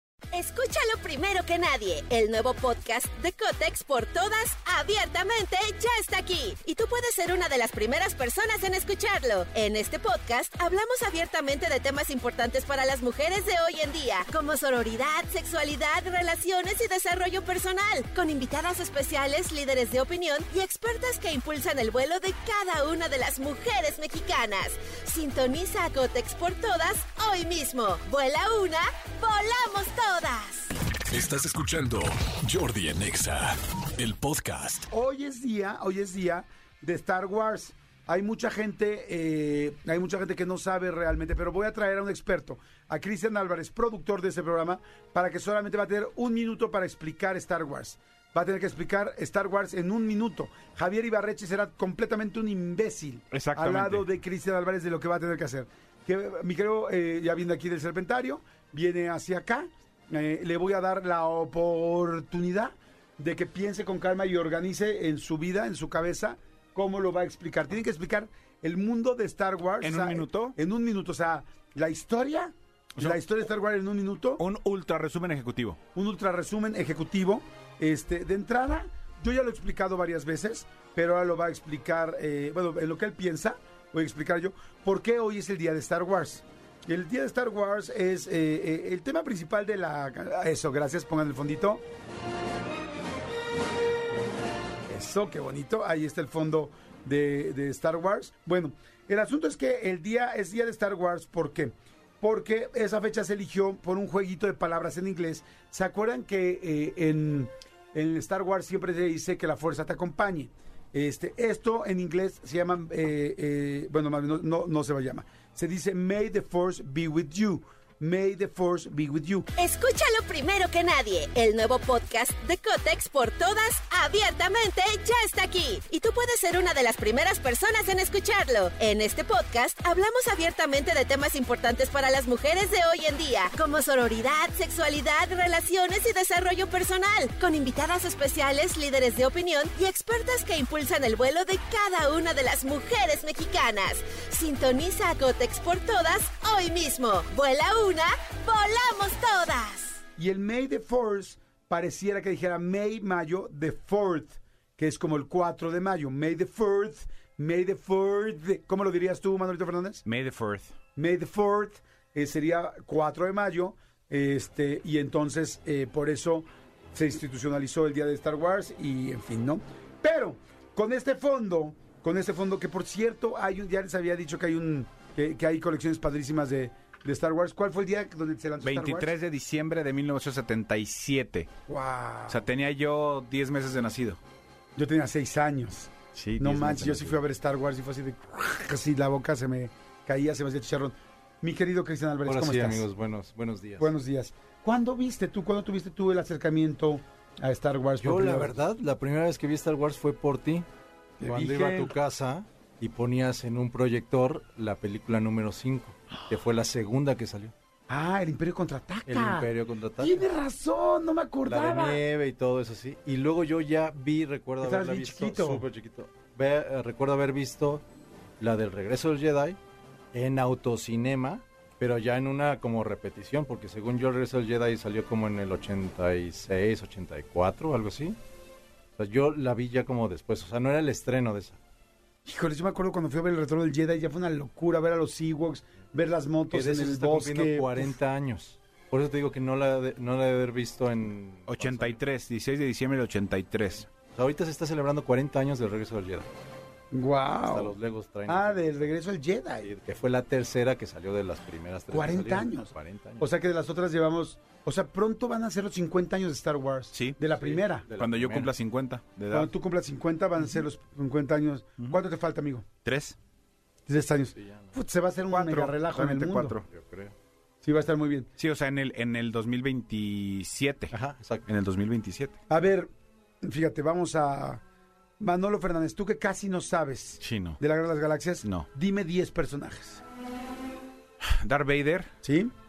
Escúchalo primero que nadie. El nuevo podcast de Cotex por todas, abiertamente, ya está aquí. Y tú puedes ser una de las primeras personas en escucharlo. En este podcast hablamos abiertamente de temas importantes para las mujeres de hoy en día, como sororidad, sexualidad, relaciones y desarrollo personal, con invitadas especiales, líderes de opinión y expertas que impulsan el vuelo de cada una de las mujeres mexicanas. Sintoniza a Cotex por todas hoy mismo. Vuela una, volamos todas. Estás escuchando Jordi en EXA, el podcast. Hoy es día, hoy es día de Star Wars. Hay mucha gente, eh, hay mucha gente que no sabe realmente, pero voy a traer a un experto, a Cristian Álvarez, productor de este programa, para que solamente va a tener un minuto para explicar Star Wars. Va a tener que explicar Star Wars en un minuto. Javier Ibarreche será completamente un imbécil al Exactamente. lado de Cristian Álvarez de lo que va a tener que hacer. Que, mi querido, eh, ya viene aquí del Serpentario, viene hacia acá. eh, le voy a dar la oportunidad de que piense con calma y organice en su vida, en su cabeza, cómo lo va a explicar. Tiene que explicar el mundo de Star Wars. ¿En o sea, un minuto? En un minuto, o sea, la historia. O sea, la historia de Star Wars en un minuto Un ultra resumen ejecutivo. un ultra resumen ejecutivo. Este, de entrada, yo ya lo he explicado varias veces, pero ahora lo va a explicar, eh, bueno, en lo que él piensa, voy a explicar yo, por qué hoy es el día de Star Wars. El día de Star Wars es eh, eh, el tema principal de la... Eso, gracias, pongan el fondito. Eso, qué bonito. Ahí está el fondo de, de Star Wars. Bueno, el asunto es que el día es día de Star Wars. ¿Por qué? Porque esa fecha se eligió por un jueguito de palabras en inglés. ¿Se acuerdan que eh, en, en Star Wars siempre se dice que la fuerza te acompañe? Este, esto en inglés se llama, eh, eh, bueno, más bien, no, no, no se lo llama. Se dice May the Force be with you. May the Force be with you. Escúchalo primero que nadie. El nuevo podcast de Cotex por todas, abiertamente, ya está aquí. Y tú puedes ser una de las primeras personas en escucharlo. En este podcast hablamos abiertamente de temas importantes para las mujeres de hoy en día, como sororidad, sexualidad, relaciones y desarrollo personal, con invitadas especiales, líderes de opinión y expertas que impulsan el vuelo de cada una de las mujeres mexicanas. Sintoniza a Cotex por todas hoy mismo. Vuela una, volamos todas. Y el May the Fourth pareciera que dijera May, mayo, the fourth, que es como el 4 de mayo. May the fourth, May the fourth. ¿Cómo lo dirías tú, Manuelito Fernández? May the 4th. May the fourth eh, sería 4 de mayo. Este, y entonces eh, por eso se institucionalizó el día de Star Wars y en fin, ¿no? Pero con este fondo, con este fondo que por cierto, hay un, ya les había dicho que hay un que, que hay colecciones padrísimas de, de Star Wars. ¿Cuál fue el día donde se lanzó Star 23 de diciembre de 1977. Wars? ¡Wow! O sea, tenía yo 10 meses de nacido. Yo tenía seis años. Sí, No manches, yo sí fui a ver Star Wars y fue así de... Casi la boca se me caía, se me hacía chicharrón. Mi querido Cristian Álvarez, Ahora ¿cómo sí, estás? amigos, buenos, buenos días. Buenos días. ¿Cuándo viste tú, cuándo tuviste tú el acercamiento a Star Wars? por Yo, la primera vez? verdad, la primera vez que vi Star Wars fue por ti, Te cuando dije. iba a tu casa y ponías en un proyector la película número 5, que fue la segunda que salió, Ah, el Imperio Contraataca. El Imperio Contraataca. Tienes razón, no me acordaba. La de nieve y todo eso así. Y luego yo ya vi, recuerdo Estabas haberla bien visto, chiquito. súper chiquito. Ve- eh, recuerdo haber visto la del Regreso del Jedi en autocinema, pero ya en una como repetición, porque según yo el Regreso del Jedi salió como en el 86, 84, algo así. O sea, yo la vi ya como después, o sea, no era el estreno de esa. Híjole, yo me acuerdo cuando fui a ver el retorno del Jedi, ya fue una locura ver a los Ewoks, ver las Que motos en de eso se el está bosque. cumpliendo 40 años. Por eso te digo que no la, de- no la he de haber visto en... 83, 16 de diciembre del 83. O sea, ahorita se está celebrando 40 años del Regreso del Jedi. Hasta Wow. los Legos traen... Ah, del regreso al Jedi. Sí, que fue la tercera que salió de las primeras tres. que 40 salieron. años. 40 años. O sea que de las otras llevamos. O sea, pronto van a ser los 50 años de Star Wars. Sí. De la Sí, primera. de la Cuando yo primera. cumpla 50 de edad. Cuando tú cumplas 50, van a ser los 50 años. ¿Cuánto te falta, amigo? ¿Tres? 10 años. Sí, ya no. Put, se va a hacer un mega relajo en el realmente mundo. cuatro. Yo creo. Sí, va a estar muy bien. Sí, o sea, en el, en el 2027. Ajá, exacto. En el 2027. A ver, fíjate, vamos a, Manolo Fernández, tú que casi no sabes Sí, no. de la Guerra de las Galaxias, No. dime 10 personajes. Darth Vader, ¿Sí?